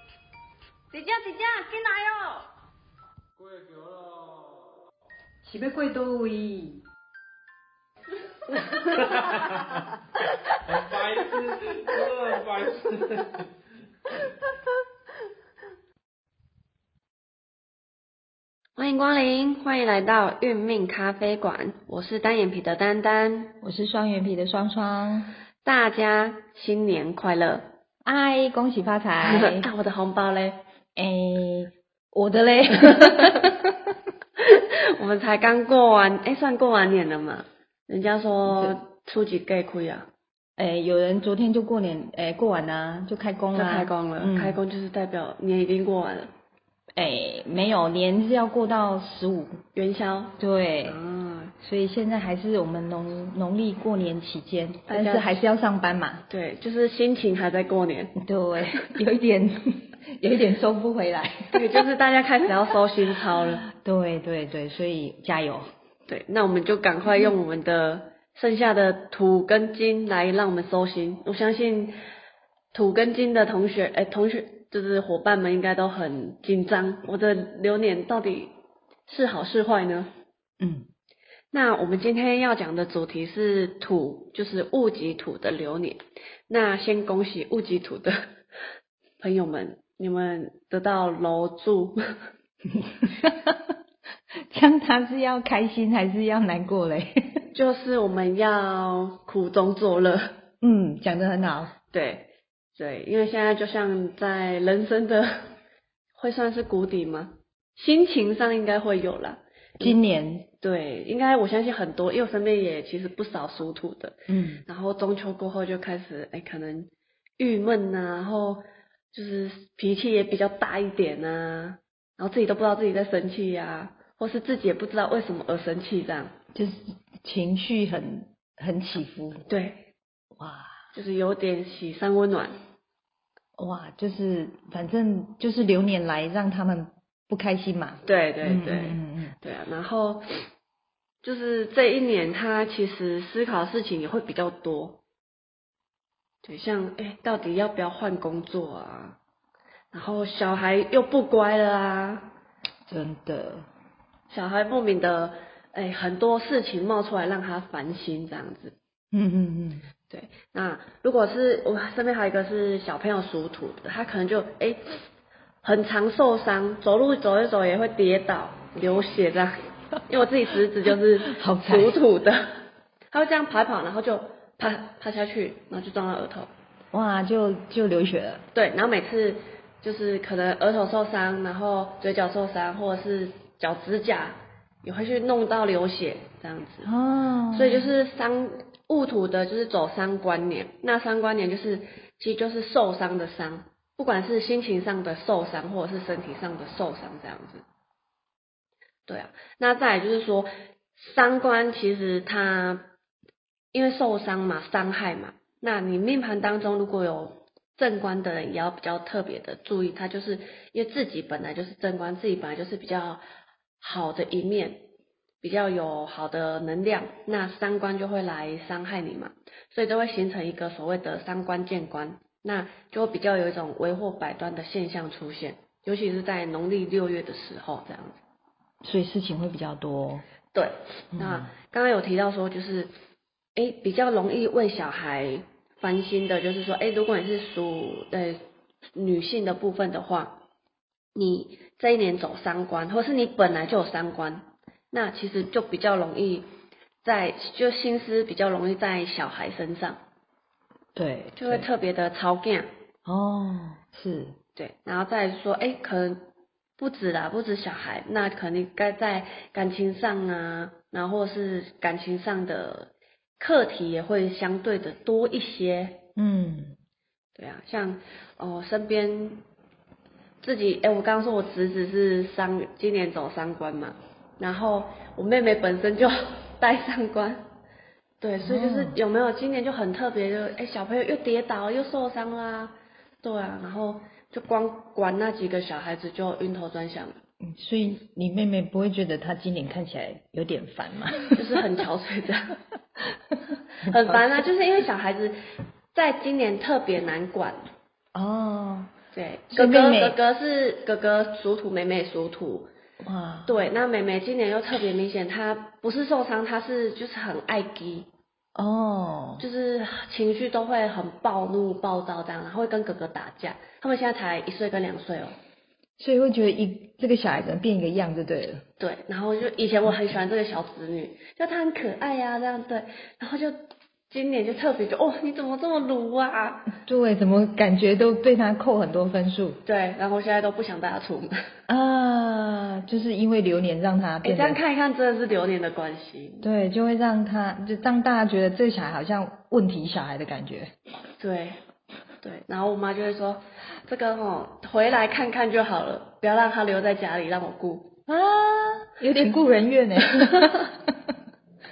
姐姐姐姐，进来哟、哦。过桥咯。是要过倒位？哈哈哈！很白痴，真的很白痴。欢迎光临，欢迎来到运命咖啡馆。我是单眼皮的丹丹，我是双眼皮的双双。大家新年快乐！哎，恭喜 发 财！那我的红包嘞？哎、欸，我的 嘞。我们才刚过完，哎、欸，算过完年了嘛？人家说初几盖亏啊？哎、欸，有人昨天就过年，哎，过完啦、啊，就开工了、啊。就开工了，嗯、开工就是代表年已经过完了。哎，没有年是要过到十五元宵，啊对，嗯，所以现在还是我们农农历过年期间，但是还是要上班 嘛，对，就是心情还在过年，对，有一点有一点收不回 来，对，就是大家开始要收心操了，对对对，所以加油，对，那我们就赶快用我们的剩下的土跟金来让我们收心，我相信土跟金的同学，哎，同学。就是伙伴们应该都很紧张，我的流年到底是好是坏呢？嗯， 那我们今天要讲的主题是土，就是戊己土的流年。那先恭喜戊己土的 朋友们，你们得到楼住。 这样他是要开心还是要难过嘞？就是我们要苦中作乐。嗯，讲的很好。对。对，因为现在就像在人生的，会算是谷底吗？心情上应该会有啦。嗯今年对，应该我相信很多，因为我身边也其实不少属土的，嗯，然后中秋过后就开始，哎，可能郁闷呐、啊，然后就是脾气也比较大一点呐、啊，然后自己都不知道自己在生气呀、啊，或是自己也不知道为什么而生气，这样就是情绪很很起伏。对，哇。就是有点喜三温暖，哇，就是反正就是流年来让他们不开心嘛。对对对，嗯嗯对啊。然后就是这一年他其实思考事情也会比较多，对，像哎、欸、到底要不要换工作啊？然后小孩又不乖了啊，真的，小孩莫名的哎、欸、很多事情冒出来让他烦心这样子。嗯嗯嗯。对，那如果是我身边还有一个是小朋友属土的，他可能就哎、欸，很常受伤，走路走一走也会跌倒、流血这样。因为我自己侄子就是属土的，他会这样跑跑，然后就趴趴下去，然后就撞到额头，哇，就就流血了。对，然后每次就是可能额头受伤，然后嘴角受伤，或者是脚指甲也会去弄到流血这样子。哦，所以就是伤。戊土的就是走伤官年，那伤官年就是其实就是受伤的伤，不管是心情上的受伤，或者是身体上的受伤这样子。对啊，那再就是说，伤官其实它因为受伤嘛，伤害嘛，那你命盘当中如果有正官的人，也要比较特别的注意，他就是因为自己本来就是正官，自己本来就是比较好的一面。比较有好的能量，那三官就会来伤害你嘛，所以就会形成一个所谓的三官见官，那就会比较有一种为祸百端的现象出现，尤其是在农历六月的时候这样子，所以事情会比较多。对，那刚刚有提到说，就是哎、欸、比较容易为小孩烦心的，就是说哎、欸，如果你是属呃女性的部分的话，你这一年走三官，或是你本来就有三官。那其实就比较容易在，就心思比较容易在小孩身上，对，就会特别的操干。哦，是，对，然后再说，哎，可能不止啦，不止小孩，那可能该在感情上啊，然后是感情上的课题也会相对的多一些。嗯，对啊，像哦、呃、身边自己，哎，我刚刚说我侄子是三，今年走三关嘛。然后我妹妹本身就 带上官，对，所以就是有没有今年就很特别，就哎小朋友又跌倒又受伤啦、啊，对啊，然后就光管那几个小孩子就晕头转向了。嗯，所以你妹妹不会觉得她今年看起来有点烦吗？就是很憔悴的，很烦啊，就是因为小孩子在今年特别难管，哦，对，所哥以哥妹妹哥哥是哥哥属土，妹妹属土。哇，对，那妹妹今年又特别明显，她不是受伤，她是就是很爱激，哦，就是情绪都会很暴怒、暴躁这样，然后会跟哥哥打架。他们现在才一岁跟两岁哦。所以会觉得一这个小孩怎么变一个样就对了。对，然后就以前我很喜欢这个小子女，就她很可爱呀、这样对，然后就今年就特别就哦，你怎么这么鲁啊？对，怎么感觉都对他扣很多分数对，然后现在都不想带她出门。啊？就是因为流年让他哎，变这得样看一看，真的是流年的关系。对，就会让他就让大家觉得这个小孩好像问题小孩的感觉。对，对，然后我妈就会说，这个哦，回来看看就好了，不要让她留在家里，让我顾。啊，有点故人怨欸呢。